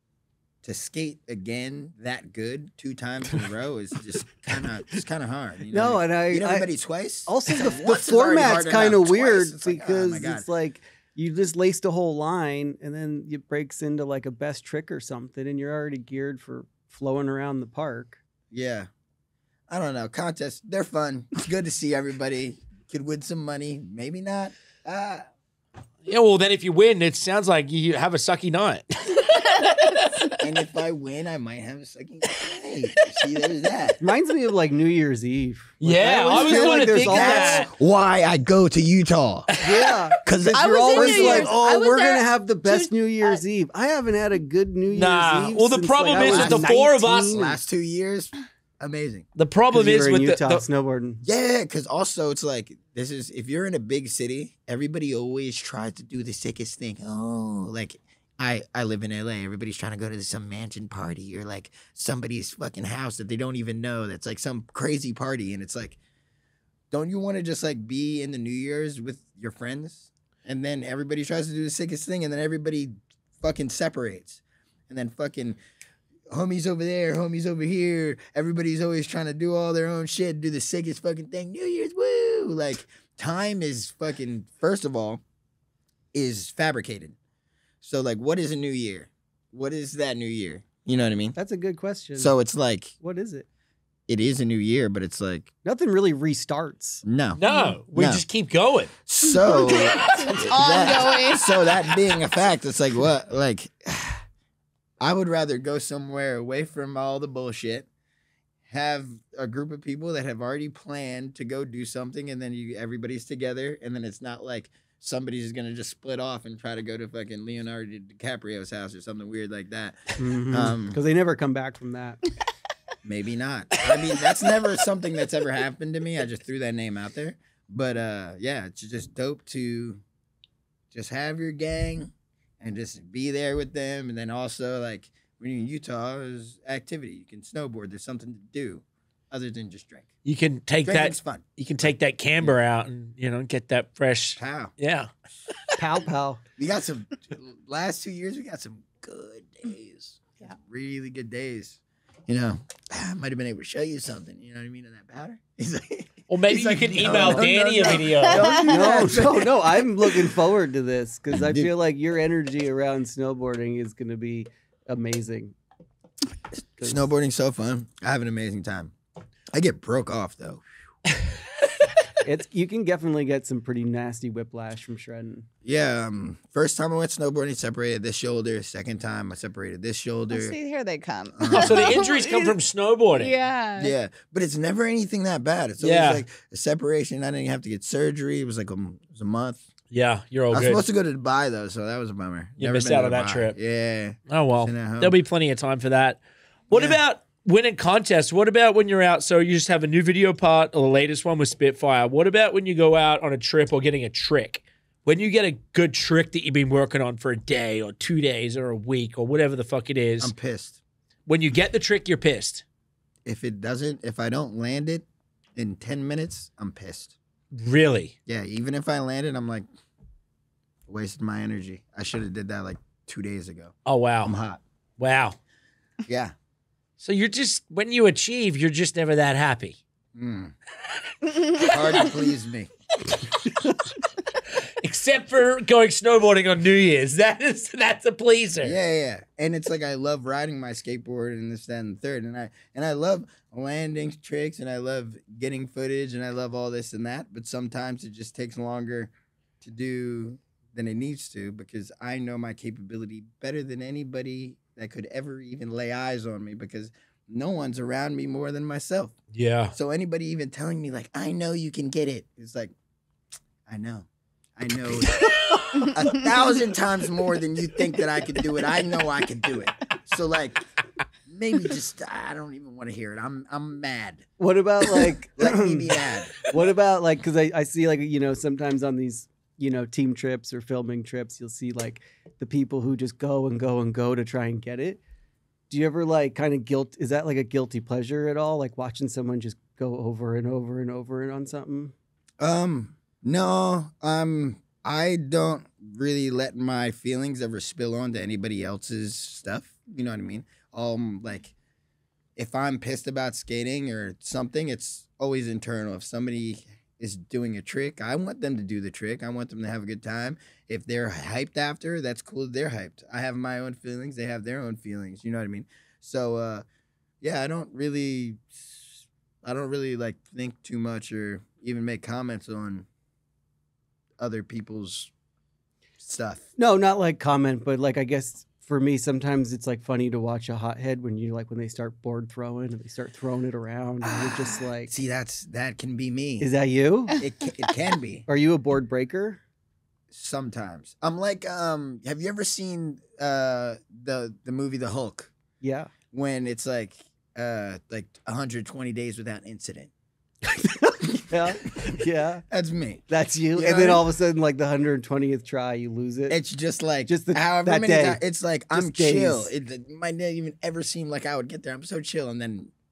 to skate again that good two times in a row is just kind of it's kind of hard. You know? No, and I, you never I been twice. also the, the Once is already format's kind of weird it's like, oh because it's like you just laced a whole line and then it breaks into like a best trick or something and you're already geared for flowing around the park. Yeah. I don't know. Contests, they're fun. It's good to see everybody. Could win some money. Maybe not. Ah. Yeah, well, then if you win, it sounds like you have a sucky night. and if I win, I might have a sucky night. See, there's that. Reminds me of like New Year's Eve. Like, Yeah, I always was feel gonna there's think always- that. That's why I go to Utah. Yeah, Because because you're always like, oh, we're there gonna have the best two- New Year's Eve. I haven't had a good New Year's Nah, Eve. well, the since, problem like, I is was with the four of us- 19. last two years, amazing. The problem is were in with the, the snowboarding. Yeah, because also it's like this is if you're in a big city, everybody always tries to do the sickest thing. Oh, like I I live in LA. Everybody's trying to go to some mansion party or like somebody's fucking house that they don't even know. That's like some crazy party, and it's like, don't you want to just like be in the New Year's with your friends, and then everybody tries to do the sickest thing, and then everybody fucking separates, and then fucking homies over there, homies over here. Everybody's always trying to do all their own shit, do the sickest fucking thing. New Year's, woo! Like time is fucking. First of all, is fabricated. So like, what is a new year? What is that new year? You know what I mean? That's a good question. So it's like what is it? it is a new year, but it's like Nothing really restarts. no, no, we No. just keep going. So It's that- ongoing. so that being a fact, it's like what like I would rather go somewhere away from all the bullshit, have a group of people that have already planned to go do something, and then you everybody's together, and then it's not like somebody's gonna just split off and try to go to fucking Leonardo DiCaprio's house or something weird like that. Because Um, they never come back from that. Maybe not. I mean, that's never something that's ever happened to me. I just threw that name out there. But uh yeah, it's just dope to just have your gang and just be there with them. And then also like when you're in Utah, there's activity. You can snowboard. There's something to do other than just drink. You can take Drinking's that. fun. You can take that camber out and you know get that fresh. Pow. Yeah. Pow pow. We got some last two years. We got some good days. Yeah. really good days. You know, I might have been able to show you something. You know what I mean in that powder. He's like, Or maybe he's you like, can "No, email no, Danny no, a video. No, no, no. I'm looking forward to this because I Dude. feel like your energy around snowboarding is going to be amazing. Snowboarding's so fun. I have an amazing time. I get broke off though. It's you can definitely get some pretty nasty whiplash from shredding. Yeah, um, first time I went snowboarding, separated this shoulder. Second time, I separated this shoulder. Oh, see, here they come. Uh, so the injuries come from snowboarding. Yeah. Yeah, but it's never anything that bad. It's always Yeah. like a separation. I didn't have to get surgery. It was like a, it was a month. Yeah, you're all I was good. supposed to go to Dubai though, so that was a bummer. You Never missed out to on that trip. Yeah. oh well, Sitting at home. there'll be plenty of time for that. What Yeah. about winning contests? What about when you're out? So you just have a new video part, or the latest one with Spitfire. What about when you go out on a trip or getting a trick? When you get a good trick that you've been working on for a day or two days or a week or whatever the fuck it is, I'm pissed. when you get the trick, you're pissed. If it doesn't, if I don't land it in ten minutes, I'm pissed. Really? Yeah, even if I landed, I'm like, wasted my energy. I should have did that like two days ago. Oh wow. I'm hot. wow. Yeah. So you're just when you achieve, you're just never that happy. Mm. Hard to please me. Except for going snowboarding on New Year's. That is that's a pleaser. Yeah, yeah. And it's like I love riding my skateboard and this, that, and the third. And I and I love landing tricks and I love getting footage and I love all this and that. But sometimes it just takes longer to do than it needs to because I know my capability better than anybody that could ever even lay eyes on me because no one's around me more than myself. Yeah. So anybody even telling me like, I know you can get it, it's like, I know. I know a thousand times more than you think that I could do it. I know I can do it. So like, maybe just I don't even want to hear it. I'm I'm mad. What about like Let me be mad. what about like because I, I see like you know sometimes on these you know team trips or filming trips you'll see like the people who just go and go and go to try and get it do you ever like kind of guilt is that like a guilty pleasure at all like watching someone just go over and over and over and on something Um, no, um, I don't really let my feelings ever spill onto anybody else's stuff. You know what I mean? Um, like if I'm pissed about skating or something, it's always internal. If somebody is doing a trick, I want them to do the trick. I want them to have a good time. If they're hyped after, that's cool. They're hyped. I have my own feelings. They have their own feelings. You know what I mean? So, uh, yeah, I don't really, I don't really like think too much or even make comments on other people's stuff. no not like comment but like i guess for me sometimes it's like funny to watch a hothead when you like when they start board throwing and they start throwing it around and you're just like see, that's that can be me. is that you it ca- it can be are you a board breaker sometimes. I'm like, um, have you ever seen uh the the movie The Hulk yeah when it's like uh like 120 days without incident? yeah yeah That's me. That's you. You and then all of a sudden, like the 120th try, you lose it. It's just like Just the- however that many day. times. It's like I'm Just chill. It, it might not even ever seem like I would get there. I'm so chill, and then,